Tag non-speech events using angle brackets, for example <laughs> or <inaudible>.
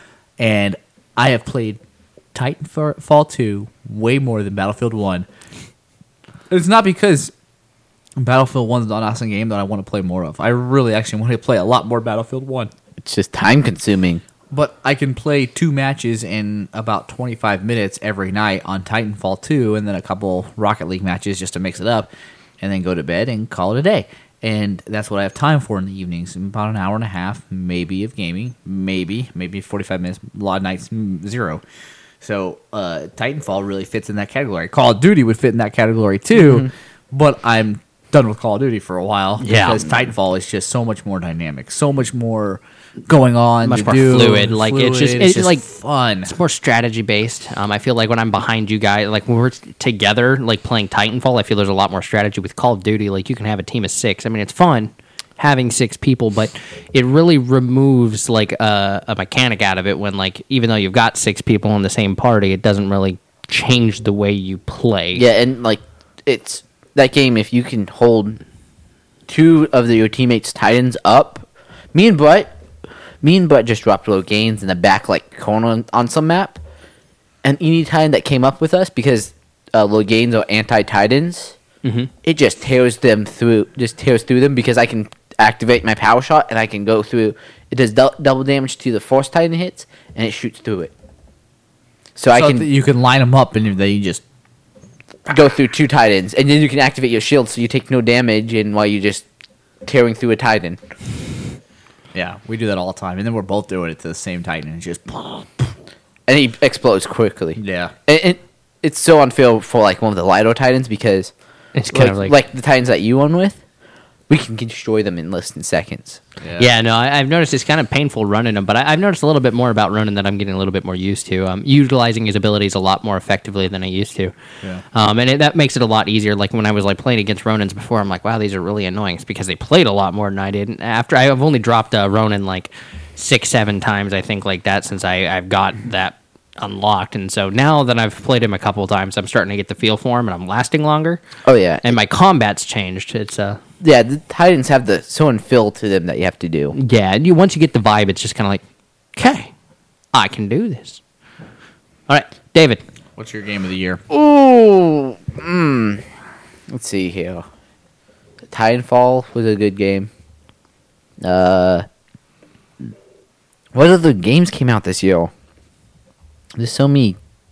and I have played Titanfall two way more than Battlefield One. It's not because Battlefield One's not an awesome game that I want to play more of. I really actually want to play a lot more Battlefield One it's just time consuming. but I can play two matches in about 25 minutes every night on Titanfall 2 and then a couple Rocket League matches just to mix it up and then go to bed and call it a day. And that's what I have time for in the evenings, about an hour and a half maybe of gaming, maybe, maybe 45 minutes, a lot of nights mm, zero. So uh, Titanfall really fits in that category. Call of Duty would fit in that category too, but I'm done with Call of Duty for a while Yeah. because Titanfall is just so much more dynamic, so much more going on much to more do. fluid, like, it's just- it's like- fun. It's more strategy based. Um, I feel like when I'm behind you guys, like when we're t- together, like playing Titanfall, I feel there's a lot more strategy with Call of Duty. Like you can have a team of six. I mean, it's fun having six people, but it really removes like a, a mechanic out of it when like even though you've got six people in the same party, it doesn't really change the way you play. Yeah, and like it's that game. If you can hold two of the, your teammates' Titans up, me and Butt, me and Butt just dropped low gains in the back like corner on, on some map, and any Titan that came up with us because uh, low gains are anti Titans, it just tears them through. Just tears through them because I can activate my power shot and I can go through. It does dou- double damage to the force Titan hits and it shoots through it. So, I so can th- you can line them up and they just go through two titans, and then you can activate your shield so you take no damage, and while you're just tearing through a titan. yeah we do that all the time and then we're both doing it to the same titan and it's just <laughs> And he explodes quickly. yeah And, and it's so unfair for like one of the Lido titans because It's like, kind of like, like the titans that you won with, we can destroy them in less than seconds. yeah. no, I, I've noticed it's kind of painful running him, but I, I've noticed a little bit more about Ronan that I'm getting a little bit more used to. Um, utilizing his abilities a lot more effectively than I used to. Yeah. Um, and it, that makes it a lot easier. Like when I was like playing against Ronins before, I'm like, wow, these are really annoying. It's because they played a lot more than I did. And after I've only dropped uh, Ronin like six, seven times, I think like that since I, I've got that unlocked. And so now that I've played him a couple of times, I'm starting to get the feel for him and I'm lasting longer. Oh yeah, And my combat's changed. It's uh yeah. The titans have the so unfair to them that you have to do. yeah. And you once you get the vibe, it's just kind of like, okay, I can do this. All right, David. <laughs> what's your game of the year Ooh, mm. let's see here. Titanfall was a good game. Uh, what other games came out this year? There's so many.